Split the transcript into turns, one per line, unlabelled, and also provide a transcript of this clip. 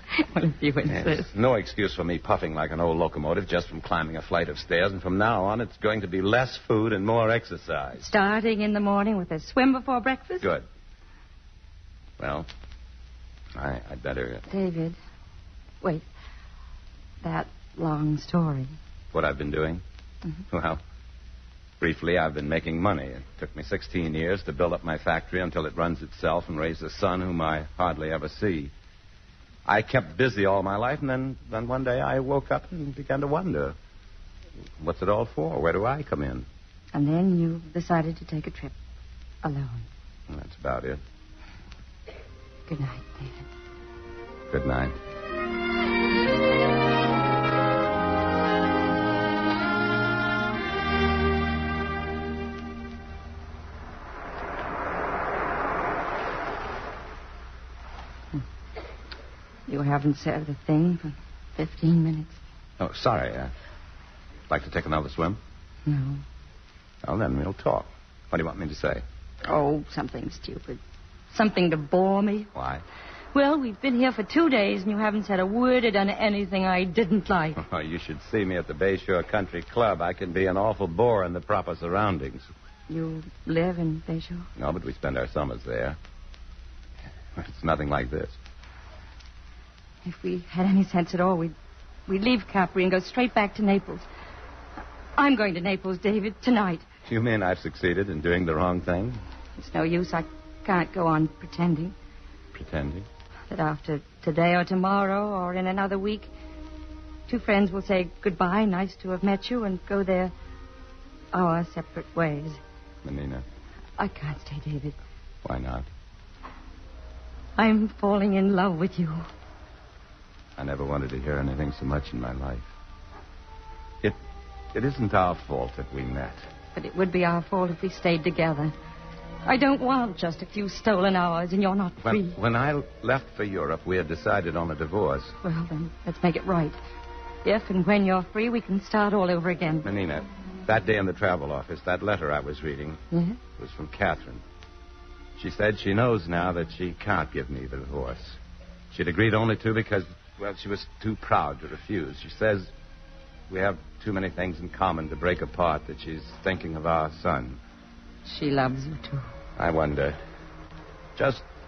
well, if you
Yes.
insist.
No excuse for me puffing like an old locomotive just from climbing a flight of stairs. And from now on, it's going to be less food and more exercise.
Starting in the morning with a swim before breakfast?
Good. Well, I, I'd better.
David, wait. That long story.
What I've been doing?
Mm-hmm.
Well, briefly, I've been making money. It took me 16 years to build up my factory until it runs itself and raise a son whom I hardly ever see. I kept busy all my life, and then, then one day I woke up and began to wonder what's it all for? Where do I come in?
And then you decided to take a trip alone.
And that's about it.
Good night, David.
Good night.
You haven't said a thing for 15 minutes.
Oh, sorry. Uh, like to take another swim?
No.
Well, then we'll talk. What do you want me to say?
Oh, something stupid. Something to bore me.
Why?
Well, we've been here for two days and you haven't said a word or done anything I didn't like.
Oh, you should see me at the Bayshore Country Club. I can be an awful bore in the proper surroundings.
You live in Bayshore?
No, but we spend our summers there. It's nothing like this.
If we had any sense at all, we'd, we'd leave Capri and go straight back to Naples. I'm going to Naples, David, tonight.
You mean I've succeeded in doing the wrong thing?
It's no use. I can't go on pretending
Pretending?
that after today or tomorrow or in another week, two friends will say goodbye, nice to have met you, and go their our separate ways.
Menina,
I can't stay, David.
why not?
I'm falling in love with you.
I never wanted to hear anything so much in my life. It, it isn't our fault that we met.
But it would be our fault if we stayed together. I don't want just a few stolen hours and you're not
When,
free.
when I left for Europe, we had decided on a divorce.
Well, then, let's make it right. If and when you're free, we can start all over again.
Menina, that day in the travel office, that letter I was reading
Yes?
was from Catherine. She said she knows now that she can't give me the divorce. She'd agreed only to because, well, she was too proud to refuse. She says we have too many things in common to break apart, that she's thinking of our son.
She loves you, too.
I wonder. Just